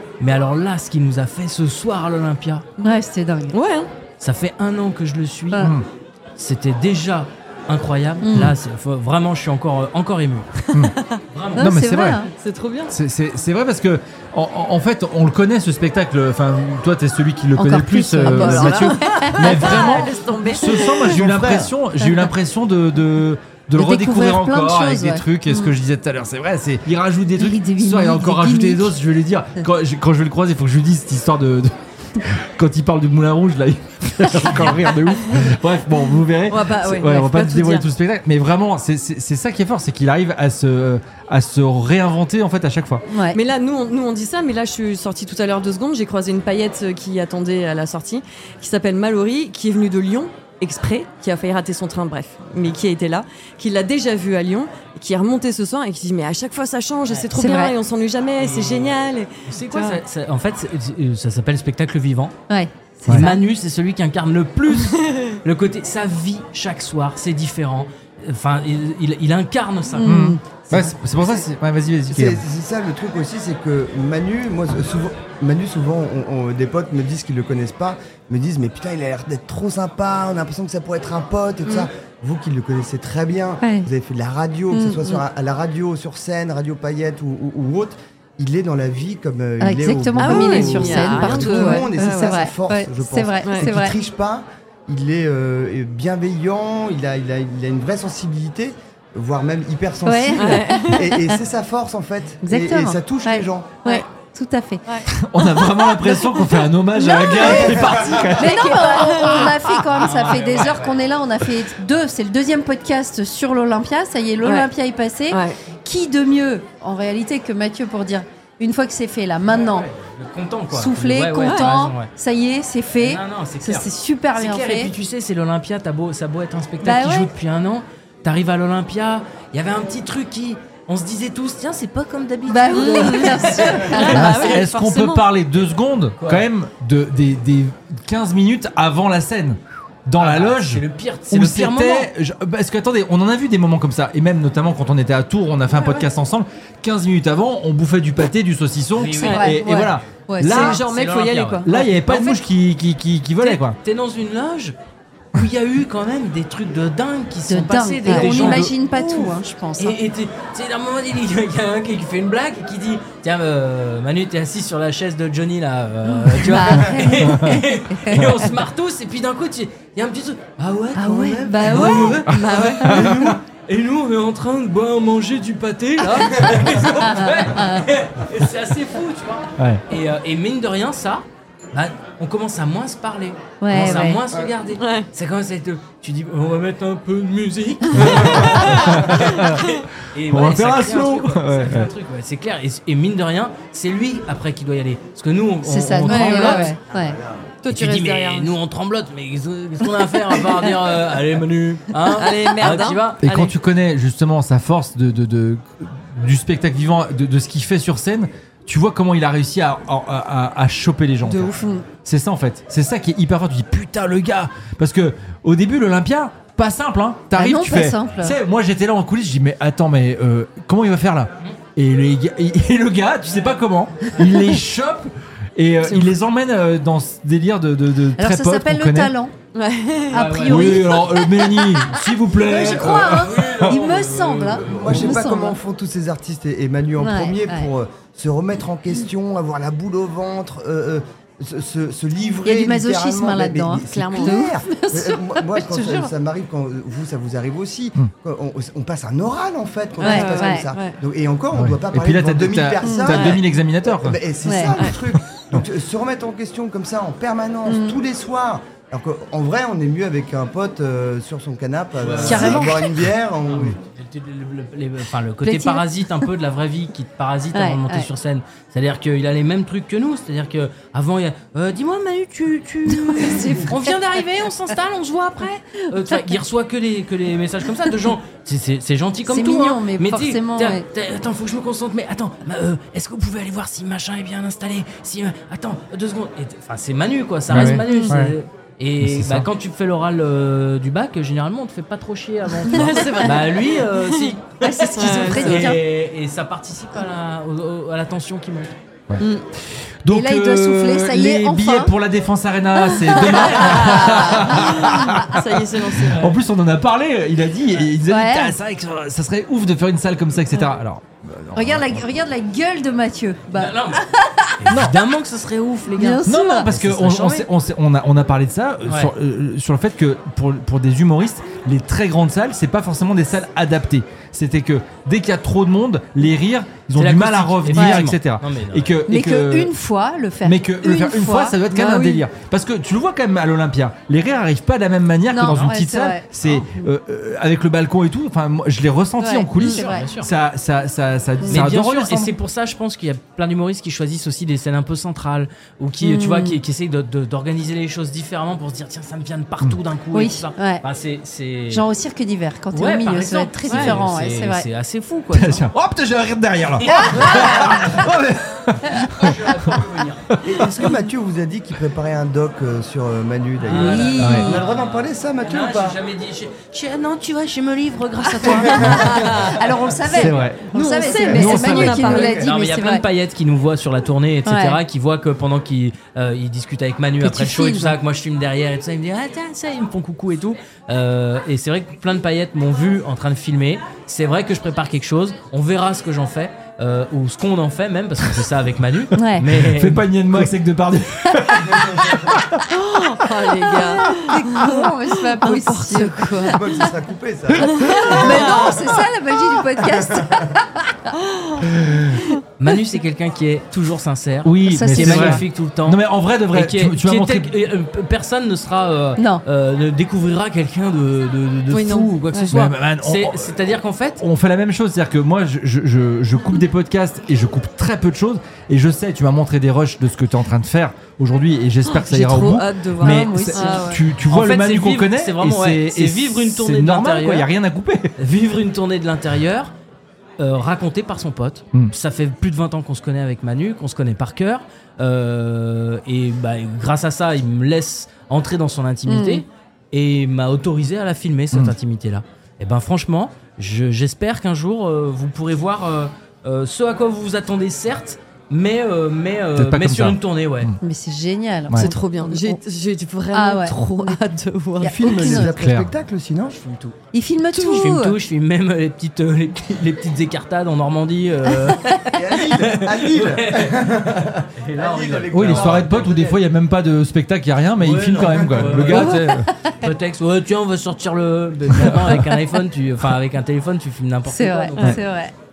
Mais alors là, ce qu'il nous a fait ce soir à l'Olympia, Ouais, c'était dingue. Ouais, hein. ça fait un an que je le suis. Ouais. Hmm. Hmm. euh, C'était déjà incroyable. Là, c'est, faut- vraiment, je suis encore, encore ému. Vraiment. Non, mais c'est vrai. hein. C'est trop bien. C'est- C'est c'est vrai parce que en, en- en fait on le connaît ce spectacle. Enfin toi t'es celui qui le Encore connaît le plus, plus, ouais. euh, Ah bah alors Mathieu. Mais vraiment, Ah, Laisse tomber. ce soir moi j'ai eu Mon frère. l'impression, j'ai eu l'impression de, de de le De découvrir redécouvrir plein de encore avec choses, des ouais. trucs. Et ce que je disais tout à l'heure, c'est vrai, c'est il rajoute des Des trucs. gimmicks, Ce soir il a des encore rajouté des gimmicks. autres. Je vais lui dire quand je, quand je vais le croiser, il faut que je lui dise cette histoire de. de- Quand il parle du Moulin Rouge, là, il fait encore rire de ouf. Bref, bon, vous verrez. On va pas, C'est- ouais, ouais, ouais, on faut va pas, pas te tout dévoiler dire. tout le spectacle, mais vraiment, c'est c'est- c'est ça qui est fort, c'est qu'il arrive à se, à se réinventer en fait à chaque fois. Ouais. Mais là, nous, on- nous on dit ça, mais là, je suis sortie tout à l'heure deux secondes. J'ai croisé une paillette euh, qui attendait à la sortie, qui s'appelle Mallory, qui est venue de Lyon exprès, qui a failli rater son train, bref, mais qui a été là, qui l'a déjà vu à Lyon, qui est remontée ce soir et qui dit mais à chaque fois ça change, et c'est trop c'est bien vrai. et on s'ennuie jamais, et c'est génial. Et- C'est quoi ça, ça- En fait, c'est- euh, ça s'appelle spectacle vivant. Ouais. Et Manu, c'est celui qui incarne le plus le côté. Sa vie chaque soir, c'est différent. Enfin, il, il- il incarne ça. Mm. Ouais, c'est c'est pour ça, c'est- ouais, vas-y, vas-y. C'est Kylian. c'est ça le truc aussi, c'est que Manu, moi euh, souvent, Manu souvent, on- on- des potes me disent qu'ils le connaissent pas, me disent mais putain il a l'air d'être trop sympa, on a l'impression que ça pourrait être un pote et tout ça. Vous qui le connaissez très bien, Mm. Ouais. Mm, vous avez fait de la radio, que ce soit sur, à la radio, sur scène, radio paillette ou, ou- ou autre, il est dans la vie comme euh, Ah, il est au exactement boulot, comme il est au- sur scène, comme partout, Tout le ouais. monde et c'est Ouais, ça c'est sa vrai, force, ouais, je pense. c'est vrai, c'est qu'il vrai. triche pas, il est euh, bienveillant, il a, il, a, il a une vraie sensibilité, voire même hypersensible. Et, et c'est sa force en fait. Et- Et, Exactement. ça touche Ouais. les gens. Ouais, tout à fait. On a vraiment l'impression qu'on fait un hommage à la guerre qui est partie. quand même. Mais non, mais on, on l'a fait quand même, ça fait des heures qu'on est là, on a fait deux, c'est le deuxième podcast sur l'Olympia, ça y est, l'Olympia est passé. Ouais. Qui de mieux, en réalité, que Mathieu pour dire, une fois que c'est fait là, maintenant, Le content, quoi. soufflé, Ouais, ouais, t'as content, raison, ouais. ça y est, c'est fait, Non, non, c'est ça clair. c'est super C'est bien clair, et puis fait. tu sais, c'est l'Olympia, t'as beau, ça a beau être un spectacle Bah qui ouais. joue depuis un an, t'arrives à l'Olympia, il y avait un petit truc qui. On se disait tous, tiens, c'est pas comme d'habitude. Bah oui, euh, bien sûr. bah Ah, Est-ce- ouais, Est-ce qu'on peut forcément. parler deux secondes quand même de, des, des 15 minutes avant la scène dans la loge Ah, bah, C'est le pire, c'est où le pire moment. c'était. je- euh, Parce que attendez, on en a vu des moments comme ça, et même notamment quand on était à Tours, on a fait un podcast ensemble. 15 minutes avant, on bouffait du pâté, du saucisson, Oui, oui. et- C'est vrai, et, ouais. voilà. Ouais, là, c'est genre c'est mec, faut y l'Olympia, aller quoi. là, il n'y avait pas En de fait, mouche qui, qui, qui, qui volait T'es- quoi. T'es dans une loge où il y a eu quand même des trucs de dingue qui se Ah, bah, De sont passés. dingue, Des, Et des on gens de n'imagine pas ouf. tout, hein, je pense. hein. Et et t'es- t'es- à un moment, il y a- il y a un qui fait une blague et qui dit Tiens, euh, Manu, t'es assis sur la chaise de Johnny là. euh, tu vois Bah, et, et- et on se marre tous, et puis d'un coup, tu- il y a un petit truc Ah ouais, Ah quand ouais, même. bah Ah ouais. bah Et nous- Et nous, on est en train de boire, manger du pâté là. et c'est assez fou, tu vois. Ouais. Et, euh, et mine de rien, ça, bah, on commence à moins se parler. Ouais, on commence à ouais. moins se regarder. Ouais. Ça commence à être. Tu dis, on va mettre un peu de musique. et On va faire ça un crée slow. truc, ouais, ça Ouais, crée un ouais. truc, ouais, c'est clair. Et, et mine de rien, c'est lui après qui doit y aller. Parce que nous, on, C'est on- ça, on ouais, tremblote. ouais, ouais. Toi, tu, Et tu dis, restes mais derrière. hein. nous on tremblote, mais qu'est-ce qu'on a à faire à part dire euh, allez Manu, hein Allez, merde, tu hein. vas Et quand Allez. tu connais justement sa force de, de- de- du spectacle vivant, de, de ce qu'il fait sur scène, tu vois comment il a réussi à, à- à- à choper les gens. en De ouf. fait. C'est ça en fait. C'est ça qui est hyper fort. Tu dis putain le gars. Parce que au début l'Olympia, pas simple hein. T'arrives, Ah non, tu pas fais. simple. Tu sais, moi j'étais là en coulisses, je dis mais attends mais euh, comment il va faire là et, les gars- et- et le gars, tu sais pas comment, il les chope et euh, il les emmène euh, dans ce délire de, de, de Alors très ça potes s'appelle qu'on le connaît. talent, a ouais. priori. Oui, alors euh, Mélanie, s'il vous plaît. Ouais, je crois, euh, hein. il me semble. hein. Moi, je Il sais me pas semble. comment font tous ces artistes et, et Manu en Ouais, premier ouais. pour euh, se remettre en question, avoir la boule au ventre, euh, euh, se, se- se livrer. Il y a du masochisme, hein, littéralement. Mais- là-dedans, mais- hein, mais c'est clairement. clair. Bien sûr, Euh, moi- Moi, je quand te jure. ça, ça m'arrive, quand euh, vous, ça vous arrive aussi. Hmm. quand On, on passe un oral en fait quand Ouais, ça se passe ouais, comme ça. ouais. Donc, et encore, on Ouais. doit pas Et parler puis là, devant t'as 2000 t'as- personnes. t'as 2000 examinateurs. quoi. Bah, et c'est Ouais. Mm. ça le truc. Donc, euh, se remettre en question comme ça en permanence, tous les soirs. Alors qu'en vrai, on est mieux avec un pote euh, sur son canapé, euh, Carrément. à boire une bière. Ah on- Le, le- le- le- enfin, le côté Plaît-il parasite un peu de la vraie vie qui te parasite Ouais, avant de monter ouais. sur scène. C'est-à-dire qu'il a les mêmes trucs que nous. C'est-à-dire que avant il y a euh, dis-moi Manu, tu, tu... on vient d'arriver, on s'installe, on se voit après. Euh, tu vois, il reçoit que des que des messages comme ça de gens. C'est- C'est c'est gentil comme C'est tout. mignon, hein. mais tu sais, forcément, t'as- ouais. t'as- Attends, faut que je me concentre. Mais attends, bah, euh, est-ce que vous pouvez aller voir si machin est bien installé Si euh, attends deux secondes. Et t- Enfin c'est Manu quoi, ça Ouais, reste ouais. Manu. c'est- Ouais. Et Mais c'est bah, ça. quand tu fais l'oral euh, du bac, généralement on te fait pas trop chier avant. tu vois. bah lui, euh, si. Ouais, c'est schizophrénique. hein. Et, et ça participe à la, au- au- à la tension qui monte. Donc, euh, Et là, il doit souffler, ça y est, les enfin. billets pour la Défense Arena, c'est demain. Ça y est, c'est lancé. En plus, on en a parlé. Il a dit, et il nous a dit, Eh. Ouais. Ah, Putain, c'est vrai que ça- ça serait ouf de faire une salle comme ça, etc. Alors, Regarde la, regarde la gueule de Mathieu. Bah, Non, mais- Évidemment que ce serait ouf, les gars. bien sûr. non, non, parce ça que serait on, on charmé. s'est- on s'est- on a, on a parlé de ça euh, Ouais. sur, euh, sur le fait que pour, pour des humoristes, les très grandes salles, c'est pas forcément des salles adaptées. C'était que dès qu'il y a trop de monde, les rires, ils ont C'est du l'acoustique, mal à revenir, effectivement. etc. Non, mais non, Et que, Mais et que une fois, le faire. Mais que le faire une fois, ça doit être quand même bah un oui. délire. Parce que tu le vois quand même à l'Olympia, les rires arrivent pas de la même manière que Non, dans une ouais, petite c'est salle. vrai. C'est euh, euh, avec le balcon et tout. Enfin, moi, je l'ai ressenti Ouais, en coulisses. c'est vrai. Bien sûr. Ça, ça, ça, ça, Mais ça bien adore sûr, et ensemble. c'est pour ça, je pense qu'il y a plein d'humoristes qui choisissent aussi des scènes un peu centrales ou qui, tu Hmm. vois, qui, qui essayent de- de- d'organiser les choses différemment pour se dire tiens, ça me vient de partout d'un coup. Oui, et tout ça. ouais. Enfin, c'est- c'est Genre au cirque d'hiver, quand t'es Ouais, au par milieu, ça doit exemple. être très Ouais, différent, ouais, c'est c'est vrai. c'est assez fou, quoi. tu vois. Tiens. Oh putain, j'ai un rire derrière là. Ah, Est-ce que Mathieu vous a dit qu'il préparait un doc euh, sur euh, Manu d'ailleurs Oui. On a le droit d'en parler ça Mathieu Non, ou pas j'ai jamais dit. j'ai- j'ai- ah non, tu vois, je me livre grâce à toi. Alors on le savait. C'est vrai. On le Nous, on savait, sait, c'est mais mais nous, on c'est savait. Manu qui nous l'a Non, dit, mais mais il y a c'est plein vrai. de paillettes qui nous voient sur la tournée, etc. Ouais. Qui voient que pendant qu'ils euh, ils discutent avec Manu après le tu show et tout filmes. ça, que moi je filme derrière et tout ça, ils me disent Ah, tiens, ça, ils me font coucou et tout. Euh, et c'est vrai que plein de paillettes m'ont vu en train de filmer. C'est vrai que je prépare quelque chose. On verra ce que j'en fais. euh, ou ce qu'on en fait même parce qu'on fait ça avec Manu Ouais. mais Oh, Fais pas une de moi avec de Depardieu. Oh, les gars. Non, mais c'est pas possible. Je crois que ça sera coupé ça. Mais non, c'est ça la magie du podcast. Manu c'est quelqu'un qui est toujours sincère Oui, Ça, mais qui c'est est c'est vrai. magnifique tout le temps Non mais en vrai de vrai, Et qui tu, est- tu m'as qui est montré. tec- et, euh, p- personne ne sera euh, Non. euh, ne découvrira quelqu'un de, de- de- de Oui, fou non. ou quoi que Ouais. ce soit. Mais, man, on- C'est- on- C'est-à-dire qu'en fait, On fait la même chose, c'est-à-dire que moi je, je- je- je coupe des podcasts et je coupe très peu de choses et je sais, tu m'as montré des rushs de ce que tu es en train de faire aujourd'hui et j'espère que ça J'ai ira au trop bout. hâte de voir. Mais Ah, moi c'est- aussi. Ah, ouais. tu, tu En vois fait, le Manu c'est qu'on vivre- connaît, c'est vraiment, et ouais, c'est vivre une tournée C'est de normal, l'intérieur. quoi. Il y a rien à couper. vivre une tournée de l'intérieur, euh, racontée par son pote, Hmm. ça fait plus de 20 ans qu'on se connaît avec Manu, qu'on se connaît par cœur, euh, et bah, grâce à ça, il me laisse entrer dans son intimité et m'a autorisé à la filmer, cette Hmm. intimité-là. Et ben franchement, je- j'espère qu'un jour, euh, vous pourrez voir euh, euh, ce à quoi vous vous attendez, certes, mais, euh, mais, euh, Peut-être pas mais comme sur ça. Hmm. une tournée, ouais. Mais c'est génial. Ouais. C'est trop bien. J'ai j'ai vraiment Ah ouais. trop hâte de voir. Il y a Filme aucune- les Claire. après-spectacles sinon Je filme tout. Il filme tout. Je filme tout, je filme même les petites, euh, les, petits- les petites écartades en Normandie. euh, Et à Lille, à Lille. et là, on rigole. Oui, les soirées de potes où des fois il y a même pas de spectacle, il y a rien, mais Ouais, il filme non, quand même quoi. ouais, Le ouais. gars, tu sais, euh, Prétexte, ouais, tiens, on va sortir le. Mais maintenant, avec un iPhone, tu. Enfin, avec un téléphone, tu filmes n'importe quoi. C'est vrai, donc- c'est vrai. Ah,